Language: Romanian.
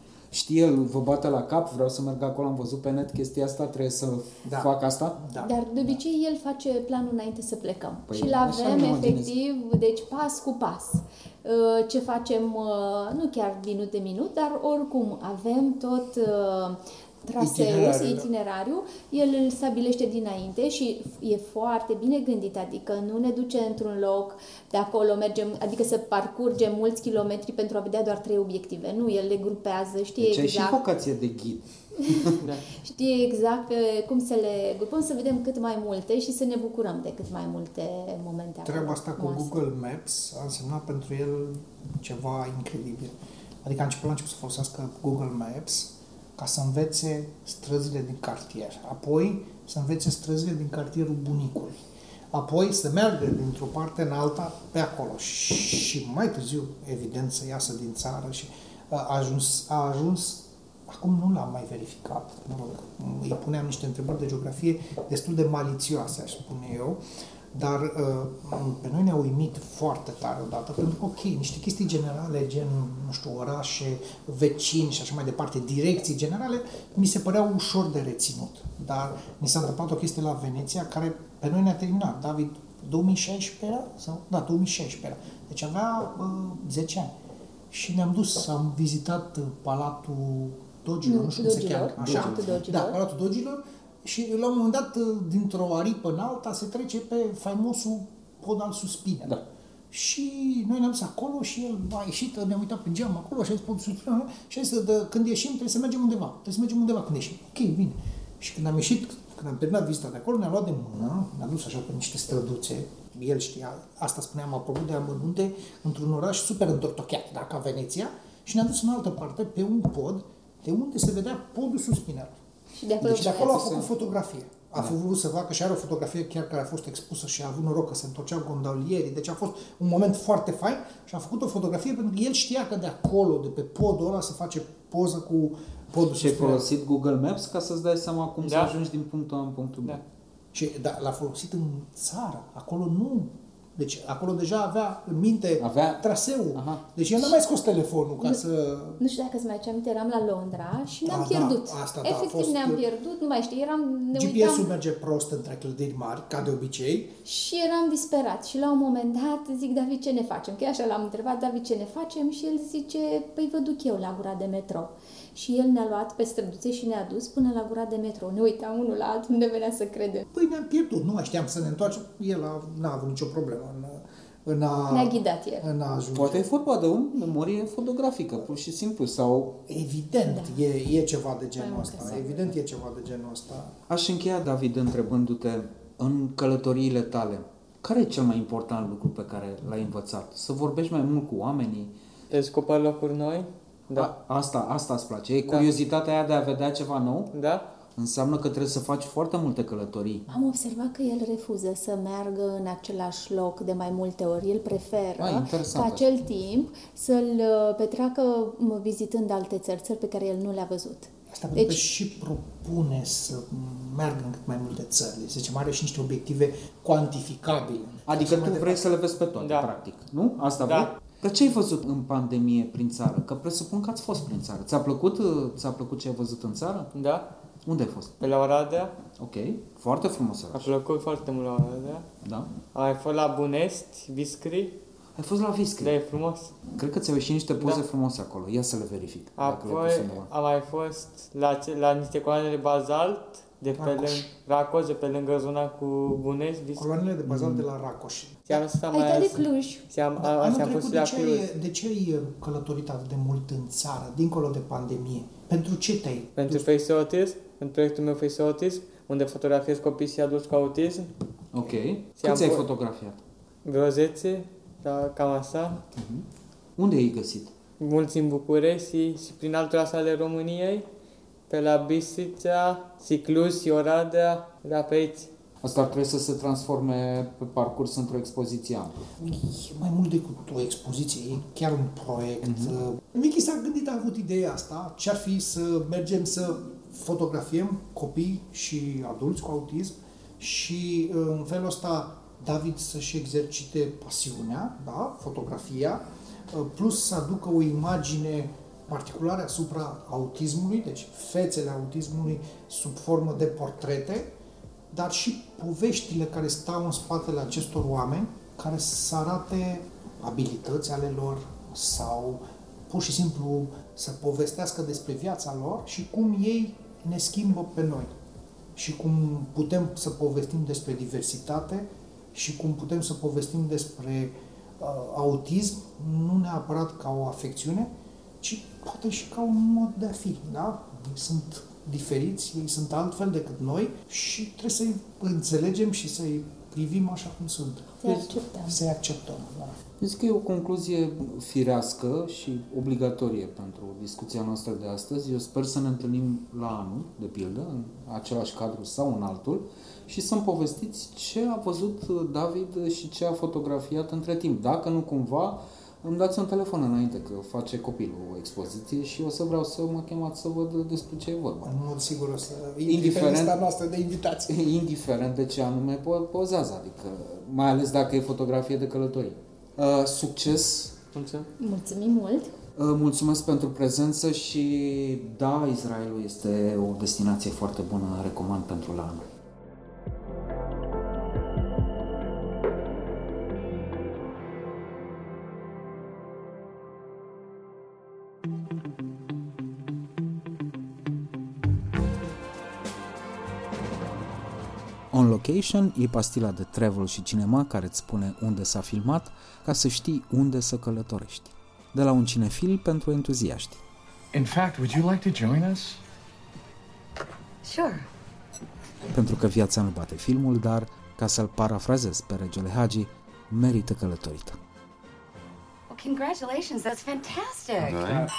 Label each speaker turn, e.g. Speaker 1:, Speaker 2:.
Speaker 1: Știe el, vă bate la cap, vreau să merg acolo, am văzut pe net chestia asta, trebuie să
Speaker 2: Da.
Speaker 1: fac asta?
Speaker 2: Da.
Speaker 3: Dar de obicei el face planul înainte să plecăm.
Speaker 1: Păi,
Speaker 3: și îl
Speaker 1: așa
Speaker 3: avem
Speaker 1: îmi imaginez.
Speaker 3: efectiv, deci pas cu pas. Uh, Ce facem, uh, nu chiar minut de minut, dar oricum avem tot uh, traseul,
Speaker 2: Itinerariul, da.
Speaker 3: itinerariu, el îl stabilește dinainte și e foarte bine gândit, adică nu ne duce într-un loc, de acolo mergem, adică să parcurgem mulți kilometri pentru a vedea doar trei obiective. Nu, el le grupează, știe
Speaker 1: Deci ai și
Speaker 3: exact.
Speaker 1: vocație de ghid.
Speaker 4: Da.
Speaker 3: Știe exact uh, cum să le grupăm, să vedem cât mai multe și să ne bucurăm de cât mai multe momente
Speaker 2: Treaba
Speaker 3: acolo
Speaker 2: asta cu
Speaker 3: frumoase.
Speaker 2: Google Maps a însemnat pentru el ceva incredibil. Adică a început la început să folosească Google Maps ca să învețe străzile din cartier. Apoi să învețe străzile din cartierul bunicului. Apoi să meargă dintr-o parte în alta pe acolo. Și mai târziu, evident, să iasă din țară și a ajuns, a ajuns Acum nu l-am mai verificat, mă rog, îi puneam niște întrebări de geografie destul de malițioase, aș spune eu, dar uh, pe noi ne-a uimit foarte tare odată, pentru că, ok, niște chestii generale, gen, nu știu, orașe, vecini și așa mai departe, direcții generale, mi se păreau ușor de reținut. Dar mi s-a întâmplat o chestie la Veneția care pe noi ne-a terminat. David, 2016 era? Sau? Da, 2016 era. Deci avea uh, 10 ani. Și ne-am dus, am vizitat uh, Palatul Dogilor,
Speaker 3: Nu,
Speaker 2: nu știu cum se
Speaker 3: Dogilor,
Speaker 2: cheamă. Așa.
Speaker 3: Palatul Dogilor.
Speaker 2: Da, Palatul Dogilor. Și la un moment dat, uh, dintr-o aripă în alta, se trece pe faimosul pod al suspinelor.
Speaker 1: Da.
Speaker 2: Și noi ne-am dus acolo și el a ieșit, ne-am uitat pe geam acolo și a zis, pod suspinelor, și a zis, de, când ieșim trebuie să mergem undeva, trebuie să mergem undeva când ieșim. Ok, bine. Și când am ieșit, când am terminat vizita de acolo, ne-a luat de mână, ne-a dus așa pe niște străduțe, el știa, asta spuneam apropo de amănunte, într-un oraș super întortocheat, da, ca Veneția, și ne-a dus în altă parte, pe un pod, de unde se vedea podul suspinelor.
Speaker 3: Și de acolo,
Speaker 2: Deci de acolo a
Speaker 1: Poate să-
Speaker 2: făcut fotografie. A vrut să facă și are o fotografie chiar care a fost expusă și a avut noroc că se întorceau gondolierii. Deci a fost un moment foarte fain și a făcut o fotografie pentru că el știa că de acolo, de pe podul ăla, se face poză cu podul
Speaker 1: Și ai
Speaker 2: spre-
Speaker 1: folosit Google Maps ca să-ți dai seama cum
Speaker 4: Da.
Speaker 1: să ajungi din punctul A în punctul B.
Speaker 4: Da.
Speaker 2: Și da, l-a folosit în țară. Acolo nu. Deci acolo deja avea în minte
Speaker 1: Avea-
Speaker 2: traseul.
Speaker 1: Aha.
Speaker 2: Deci el n-a mai scos telefonul ca să...
Speaker 3: Nu știu dacă îți mai aduce aminte, eram la Londra și ne-am
Speaker 2: Da, da,
Speaker 3: pierdut.
Speaker 2: asta, da, a
Speaker 3: Efectiv
Speaker 2: fost-
Speaker 3: ne-am pierdut, nu mai știu, eram, ne
Speaker 2: GPS-ul
Speaker 3: uitam
Speaker 2: merge prost între clădiri mari, ca de obicei.
Speaker 3: și eram disperat. Și la un moment dat zic, David, ce ne facem? Că eu așa l-am întrebat, David, ce ne facem? Și el zice, păi vă duc eu la gura de metro. Și el ne-a luat pe străduțe și ne-a dus până la gura de metro. Ne uitam unul la altul, nu ne venea să credem.
Speaker 2: Păi ne-am pierdut, nu mai știam să ne întoarcem. El a, n-a avut nicio problemă în, în a...
Speaker 3: Ne-a ghidat el.
Speaker 2: În a ajunge.
Speaker 1: Poate e vorba de o memorie fotografică, pur și simplu, sau
Speaker 2: Evident,
Speaker 3: Da.
Speaker 2: e, e ceva de genul
Speaker 3: Mai
Speaker 2: ăsta.
Speaker 3: mult că
Speaker 2: Evident e ceva de genul ăsta.
Speaker 1: Aș încheia, David, întrebându-te, în călătoriile tale, care e cel mai important lucru pe care l-ai învățat? Să vorbești mai mult cu oamenii?
Speaker 4: Descoperi locuri noi? Da.
Speaker 1: A, asta, asta îți place. E curiozitatea aia de a vedea ceva nou?
Speaker 4: Da?
Speaker 1: Înseamnă că trebuie să faci foarte multe călătorii.
Speaker 3: Am observat că el refuză să meargă în același loc de mai multe ori. El preferă
Speaker 1: Ah, interesant
Speaker 3: ca
Speaker 1: asta.
Speaker 3: acel timp să-l uh, petreacă m, vizitând alte țări, țări pe care el nu le-a văzut.
Speaker 2: Asta pentru că
Speaker 3: Deci,
Speaker 2: și propune să meargă în cât mai multe țări. Deci, zicem, are și niște obiective cuantificabile.
Speaker 1: Adică tu vrei să le vezi pe toate,
Speaker 4: Da.
Speaker 1: practic, nu? Asta
Speaker 4: Da.
Speaker 1: vrei? Dar ce ai văzut în pandemie prin țară? Că presupun că ați fost prin țară. Ți-a plăcut, uh, ți-a plăcut ce ai văzut în țară?
Speaker 4: Da?
Speaker 1: Unde ai fost?
Speaker 4: Pe la Oradea?
Speaker 1: Ok, foarte frumos
Speaker 4: A
Speaker 1: oraș.
Speaker 4: plăcut foarte mult la Oradea.
Speaker 1: Da?
Speaker 4: Am mai fost la Bunesti, Viscri.
Speaker 1: Ai fost la Viscri.
Speaker 4: Da, e frumos.
Speaker 1: Cred că ți-au ieșit niște poze
Speaker 4: Da.
Speaker 1: frumoase acolo. Ia să le verific. dacă le-ai
Speaker 4: Apoi
Speaker 1: pus undeva.
Speaker 4: am mai fost la, ce, la niște coloane de bazalt de pe
Speaker 2: Racoș.
Speaker 4: lângă, Racoș, de pe lângă zona cu Bunesc, Viscri.
Speaker 2: Coloanele de bazalt de la Racoș.
Speaker 4: Și am stat
Speaker 3: ai
Speaker 4: mai
Speaker 3: dat de
Speaker 4: azi.
Speaker 3: Cluj.
Speaker 4: Și am,
Speaker 2: Dar
Speaker 4: a,
Speaker 2: anul
Speaker 4: și am fost
Speaker 2: trecut,
Speaker 4: și la
Speaker 2: de ce,
Speaker 4: Cluj.
Speaker 2: ai, de ce ai uh, călătorit atât de mult în țară, dincolo de pandemie? Pentru ce te-ai?
Speaker 4: Pentru Face Autism, în proiectul meu Face Autism, unde fotografiez copii și adulți cu autism,
Speaker 1: Ok.
Speaker 4: am
Speaker 1: Câți ai
Speaker 4: po-
Speaker 1: fotografiat?
Speaker 4: vreo 10, da, cam așa.
Speaker 1: Unde ai găsit?
Speaker 4: mulți în București și, și prin alte orașe ale României, pe la Bistrița, și Cluj, și Oradea, de pe aici.
Speaker 1: Asta ar trebui să se transforme pe parcurs într-o expoziție amplă.
Speaker 2: E mai mult decât o expoziție, e chiar un proiect. Mm-hmm. Michi s-a gândit, a avut ideea asta, ce ar fi să mergem să fotografiem copii și adulți cu autism și uh, în felul ăsta David să-și exercite pasiunea, da, fotografia, uh, plus să aducă o imagine particulară asupra autismului, deci fețele autismului sub formă de portrete, dar și poveștile care stau în spatele acestor oameni, care să arate abilități ale lor sau pur și simplu să povestească despre viața lor și cum ei ne schimbă pe noi și cum putem să povestim despre diversitate și cum putem să povestim despre uh, autism, nu neapărat ca o afecțiune, ci poate și ca un mod de a fi, da? Ei sunt diferiți, ei sunt altfel decât noi și trebuie să-i înțelegem și să-i privim așa cum sunt.
Speaker 3: Să-i acceptăm.
Speaker 2: Să-i acceptăm, da.
Speaker 1: Zic că e o concluzie firească și obligatorie pentru discuția noastră de astăzi. Eu sper să ne întâlnim la anul, de pildă, în același cadru sau în altul, și să-mi povestiți ce a văzut David și ce a fotografiat între timp. Dacă nu cumva, îmi dați un telefon înainte că face copilul o expoziție și o să vreau să mă chemați să văd despre ce e vorba.
Speaker 2: În mod sigur o să
Speaker 1: Indiferent-
Speaker 2: indiferent lista noastră de invitații.
Speaker 1: Indiferent de ce anume po- pozează, adică mai ales dacă e fotografie de călătorie. Uh, succes!
Speaker 4: Mulțumesc.
Speaker 3: Mulțumim mult!
Speaker 1: Uh, mulțumesc pentru prezență și da, Israelul este o destinație foarte bună, recomand pentru la anul. Location e pastila de travel și cinema care îți spune unde s-a filmat ca să știi unde să călătorești. De la un cinefil pentru entuziaști.
Speaker 5: In fact, would you like to join us?
Speaker 6: Sure.
Speaker 1: Pentru că viața nu bate filmul, dar, ca să-l parafrazez pe regele Hagi, merită călătorită.
Speaker 6: Well, congratulations. That's fantastic.